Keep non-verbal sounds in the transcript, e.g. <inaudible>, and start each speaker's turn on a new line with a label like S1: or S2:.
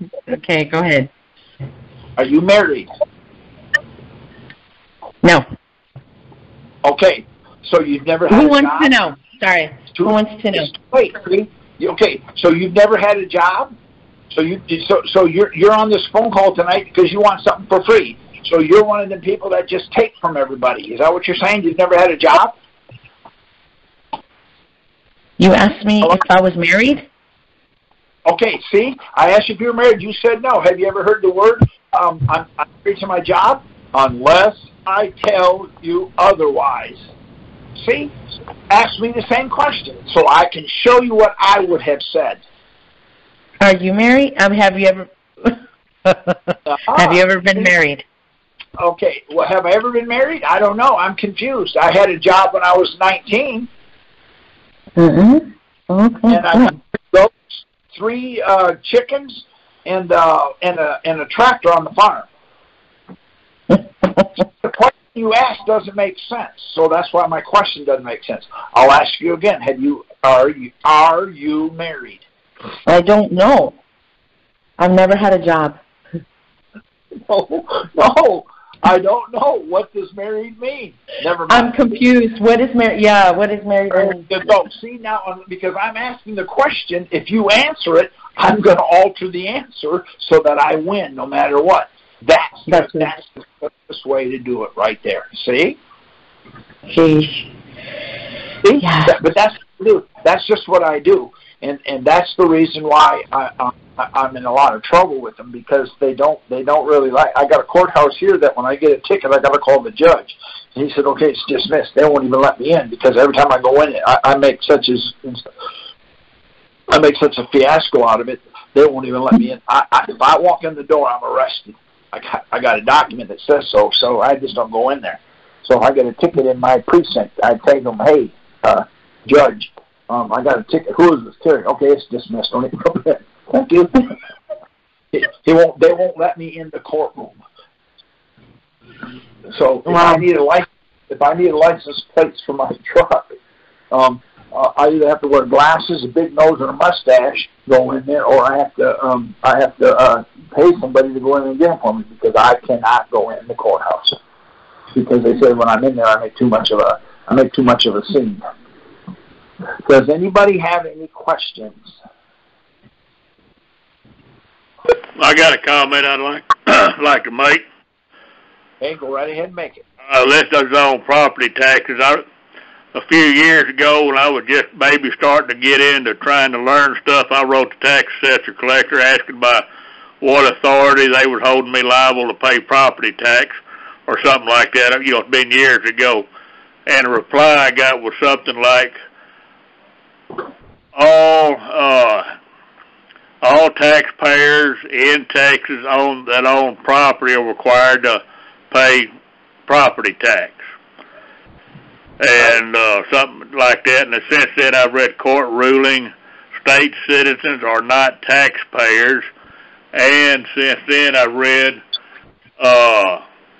S1: okay, go ahead.
S2: Are you married?
S1: No.
S2: Okay, so you've never had
S1: Who
S2: a
S1: wants to know? Sorry. Who wants to know?
S2: Wait, okay, so you've never had a job? So you so so you're you're on this phone call tonight because you want something for free. So you're one of the people that just take from everybody. Is that what you're saying? You've never had a job?
S1: You asked me if I was married?
S2: Okay, see, I asked you if you were married. You said no. Have you ever heard the word, um, I'm, I'm married to my job? Unless I tell you otherwise. See? Ask me the same question so I can show you what I would have said.
S1: Are you married? Um, have you ever uh-huh. have you ever been married?
S2: Okay. Well, have I ever been married? I don't know. I'm confused. I had a job when I was 19.
S1: Mm-hmm. Okay.
S2: And I got three uh, chickens, and uh, and a and a tractor on the farm. <laughs> the question you asked doesn't make sense, so that's why my question doesn't make sense. I'll ask you again: Have you are you are you married?
S1: I don't know. I've never had a job. <laughs>
S2: no, no. I don't know. What does married mean? Never mind.
S1: I'm confused. What is married? Yeah, what is married mean?
S2: No, see now, uh, because I'm asking the question, if you answer it, I'm going to alter the answer so that I win no matter what. That's that's, that's the best way to do it right there. See?
S1: See?
S2: See? Yeah. But that's that's just what I do, and and that's the reason why I, I I'm in a lot of trouble with them because they don't they don't really like. I got a courthouse here that when I get a ticket, I got to call the judge. And he said, "Okay, it's dismissed." They won't even let me in because every time I go in, I, I make such as I make such a fiasco out of it. They won't even let me in. I, I, if I walk in the door, I'm arrested. I got I got a document that says so, so I just don't go in there. So if I get a ticket in my precinct. I tell them, "Hey, uh, judge, um, I got a ticket. Who is this ticket? Okay, it's dismissed. Don't even come in." Thank you. won't. They won't let me in the courtroom. So if wow. I need a license, if I need a license plates for my <laughs> truck, um, uh, I either have to wear glasses, a big nose, and a mustache go in there, or I have to um, I have to uh, pay somebody to go in and get them for me because I cannot go in the courthouse because they say when I'm in there I make too much of a I make too much of a scene. Does anybody have any questions? <laughs>
S3: I got a comment I'd like <clears throat> like to make.
S2: Hey, go right ahead and make it.
S3: Uh, let's on property taxes. I, a few years ago, when I was just maybe starting to get into trying to learn stuff, I wrote the tax assessor collector asking by what authority they was holding me liable to pay property tax or something like that. You know, it's been years ago. And the reply I got was something like, all uh, all taxpayers in Texas own that own property are required to pay property tax. and uh, something like that. And since then, I've read court ruling, state citizens are not taxpayers, and since then, I've read uh,